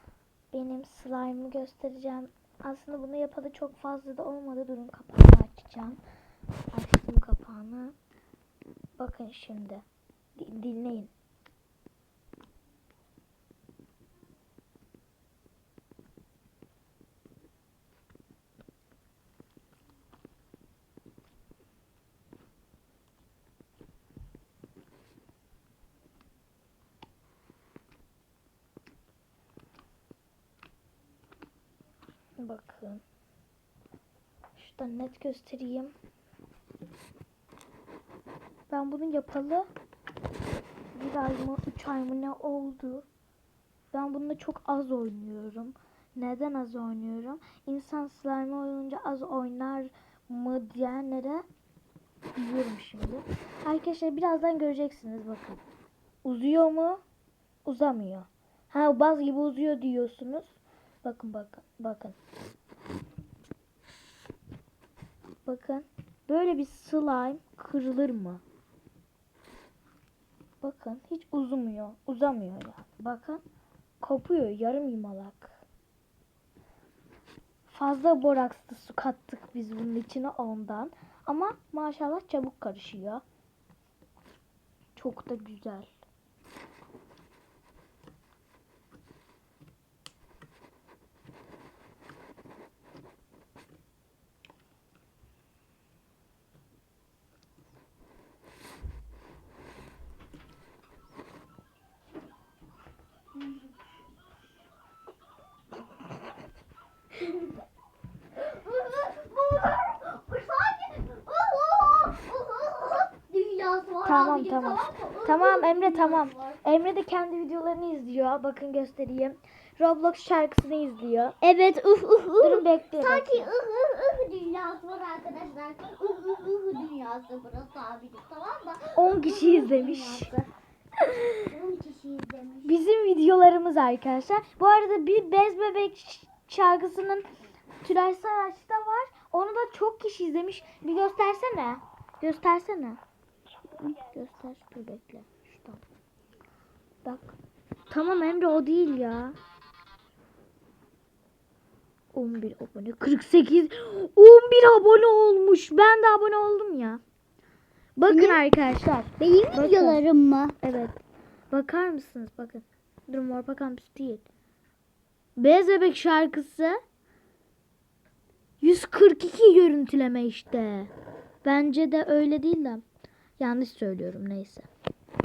benim slime'ı göstereceğim. Aslında bunu yapalı çok fazla da olmadı. Durun kapağını açacağım. Açtım kapağını. Bakın şimdi. Di- dinleyin. Bakın. Şuradan net göstereyim. Ben bunu yapalı bir ay mı, üç ay mı ne oldu? Ben bununla çok az oynuyorum. Neden az oynuyorum? İnsan slime oynayınca az oynar mı diyenlere diyorum şimdi. Arkadaşlar birazdan göreceksiniz bakın. Uzuyor mu? Uzamıyor. Ha baz gibi uzuyor diyorsunuz. Bakın bakın bakın. Bakın. Böyle bir slime kırılır mı? Bakın hiç uzumuyor. Uzamıyor yani. Bakın. Kopuyor yarım yumalak. Fazla borakslı su kattık biz bunun içine ondan. Ama maşallah çabuk karışıyor. Çok da güzel. Dünyası var Tamam tamam. Emre tamam. Emre de kendi videolarını izliyor. Bakın göstereyim. Roblox şarkısını izliyor. Evet uh uh uh. Durun bekle. Sanki ıh ıh ıh dünyası var arkadaşlar. Ih ih ih dünyası burası abicim tamam mı? 10 kişi izlemiş. Dünyası. 10 kişi izlemiş. Bizim videolarımız arkadaşlar. Bu arada bir Bez Bebek şarkısının Tülay Saraç'ta var. Onu da çok kişi izlemiş. Bir göstersene. Göstersene. Göster. Dur bekle. Şuradan. Bak. Tamam Emre o değil ya. 11 abone. 48. 11 abone olmuş. Ben de abone oldum ya. Bakın arkadaşlar. Benim Bakın. videolarım mı? Evet. Bakar mısınız? Bakın. Dur Mor Kampüs değil. Beyaz Bebek şarkısı 142 görüntüleme işte. Bence de öyle değil de. Yanlış söylüyorum neyse.